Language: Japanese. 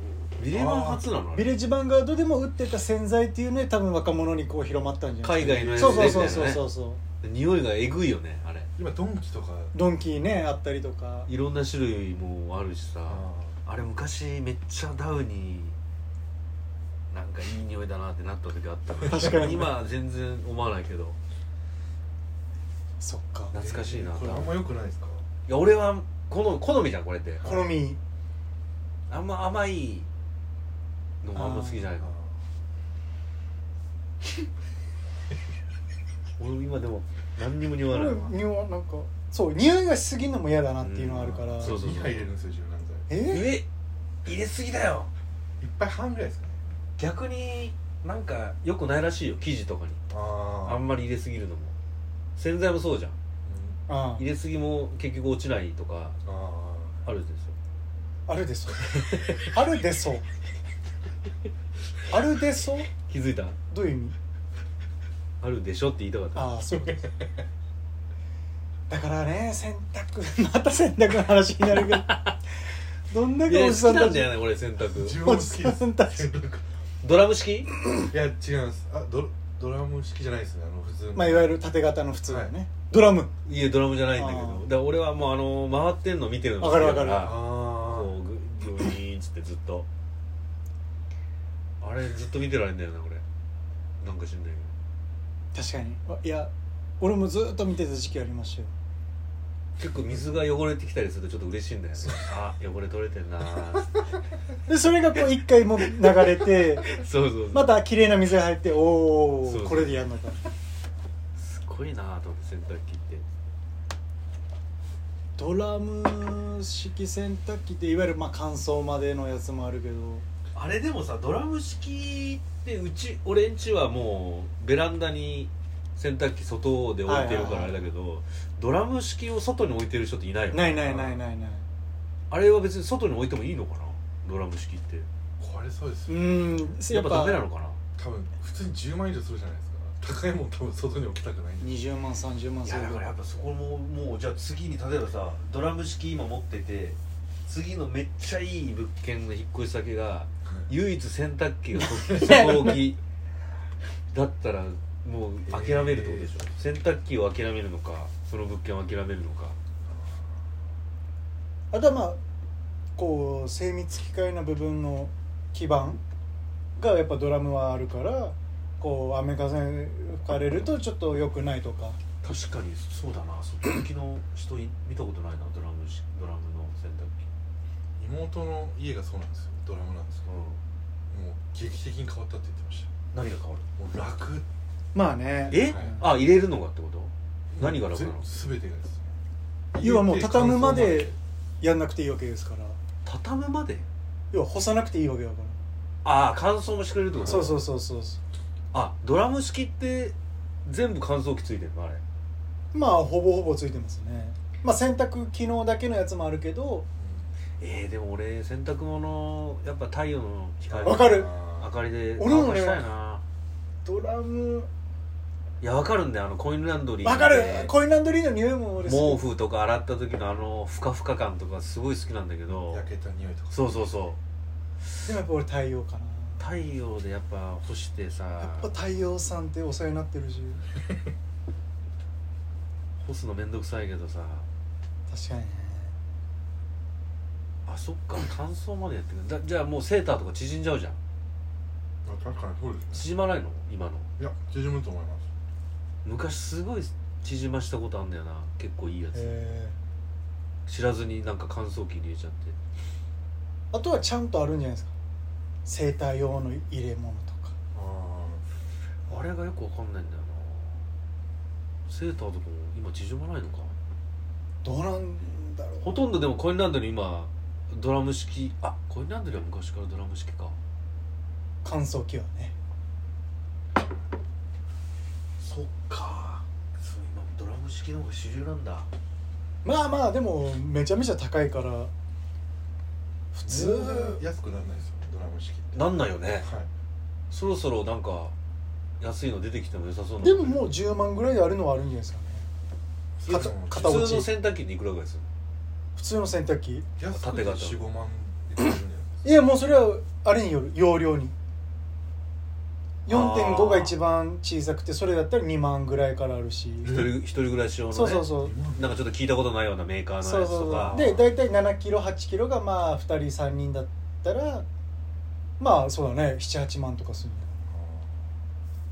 ビレバン初なのあビれレッジヴァンガードでも売ってた洗剤っていうね多分若者にこう広まったんじゃない海外のやつそうそうでそうみたそういなそねうそう匂いがえぐいよねあれ今ドンキとかドンキーねあったりとかいろんな種類もあるしさあれ昔めっちゃダウニーなんかいい匂いだなってなった時あったの確かに今は全然思わないけどそっか懐かしいなこれあダウんニーま良くないですかいや俺は好好みじゃんこれって好みあんま甘いのもあんま好きじゃないの俺今でも何にも匂わないわ匂いはなんかそう匂いがしすぎるのも嫌だなっていうのはあるから、うんそうそう2杯入れるんですよ柔軟剤ええ入れすぎだよ一杯半ぐらいですかね逆になんかよくないらしいよ生地とかにああんまり入れすぎるのも洗剤もそうじゃんあ入れすぎも結局落ちないとかあああるんですよああるでそうあるでそうあるでそう気づいたどういう意味あるでしょって言いたかったああそうですだからね洗濯また洗濯の話になるけ どどんだいけやお好じさきんたなんちじゃない俺洗濯自分もお好じきでさすんたちドラム式いや違いますあドドラム式じゃないですねあの普通 のまあいわゆる縦型の普通だよね、ドラムいやドラムじゃないんだけあどーだから俺はもうあの回ってんの見てるのわかるわるあこうググイーンっつってずっとあれずっと見てられんだよな俺なんか知んない確かにいや俺もずっと見てた時期ありましたよけど結構水が汚れてきたりするとちょっと嬉しいんだよねあ汚れ取れてんなーでそれがこう一回もう流 れてそうそうそうまた綺麗な水が入っておおそうそうこれでやるのかすっごいなーと思って洗濯機ってドラム式洗濯機っていわゆるまあ乾燥までのやつもあるけどあれでもさドラム式ってうち俺んちはもうベランダに洗濯機外で置いてるからはいはいはいあれだけど、ドラム式を外に置いてる人っていないよねないないないないないあれは別に外に置いてもいいのかなドラム式って壊れそうですうよんややっっぱダメなぱのかな多分普通に10万以上するじゃないですか高いもん多分外に置きたくないんで20万30万いするやだぐからやらいっぱそこももうじゃあ次に例えばさドラム式今持ってて次のめっちゃいい物件の引っ越し先が唯一洗濯機が外置 きだったらもう諦めるってことでしょ、洗濯機を諦めるのかその物件を諦めるのかあとはまあこう精密機械な部分の基盤がやっぱドラムはあるからこう雨風に吹かれるとちょっと良くないとか確かにそうだな外向きの人い見たことないなドラムしドラムの洗濯機妹の家がそうなんですよドラムなんですけどうんもう劇的に変わったって言ってました何が変わるもう楽まあねえ、はいあ入れるのがってこと何が楽なのすべ全全てがですね要はもう家って畳むま乾燥でやんなくていいわけですから畳むまで要は干さなくていいわけだかああ乾燥もしてくれるってこらとそうそううそうそうそあドラム式って全部乾燥機ついてるのあれうまあほぼほぼついてますねまあ洗濯機能だけのやつもあるけどえー、でも俺洗濯物やっぱ太陽の光わかる明あかりで俺もね乾かしたいなドラムいやわかるんだよあのコインランドリーでわかるコインランドリーの匂いも俺好き毛布とか洗った時のあのふかふか感とかすごい好きなんだけーど焼けた匂いとかそうそうそうでもやっぱ俺太陽かな太陽でやっぱ干してやさっぱ太陽さんってお世話になってるし干すのめんどくさいけどさ確かにねあそっか乾燥までやってくるだじゃあもうセーターとか縮んじゃうじゃんあ確かにそうですね縮まないの今のいや縮むと思います昔すごい縮ましたことあんだよな結構いいやつへ知らずになんか乾燥機に入れちゃってーあとはちゃんとあるんじゃないですか生体用の入れ物とかああれがよくわかんないんだよなセーターとかも今縮まないのかどうなんだろうほとんどでもコインランドリー今ドラム式あコインランドリーは昔からドラム式か乾燥機はねそっかそう今ドラム式の方が主流なんだまあまあでもめちゃめちゃ高いから普ー通全然安くならないですよねドラム式ってなんないよねはいそろそろなんか安いの出てきても良さそうなでももう10万ぐらいであるのはあるんじゃないですかねそういうのもか片落普ち通の洗濯機にいくらぐらいする普通の洗濯機安く縦て型45万で買えるんじゃないですかいやもうそれはあれによる容量に4.5が一番小さくてそれだったら2万ぐらいからあるし一人一人暮らし用のねそうそうそうなんかちょっと聞いたことないようなメーカーのそうやそうつとそかうで大体7キロ8キロがまあ2人3人だったらまあそうだね78万とかするんだよ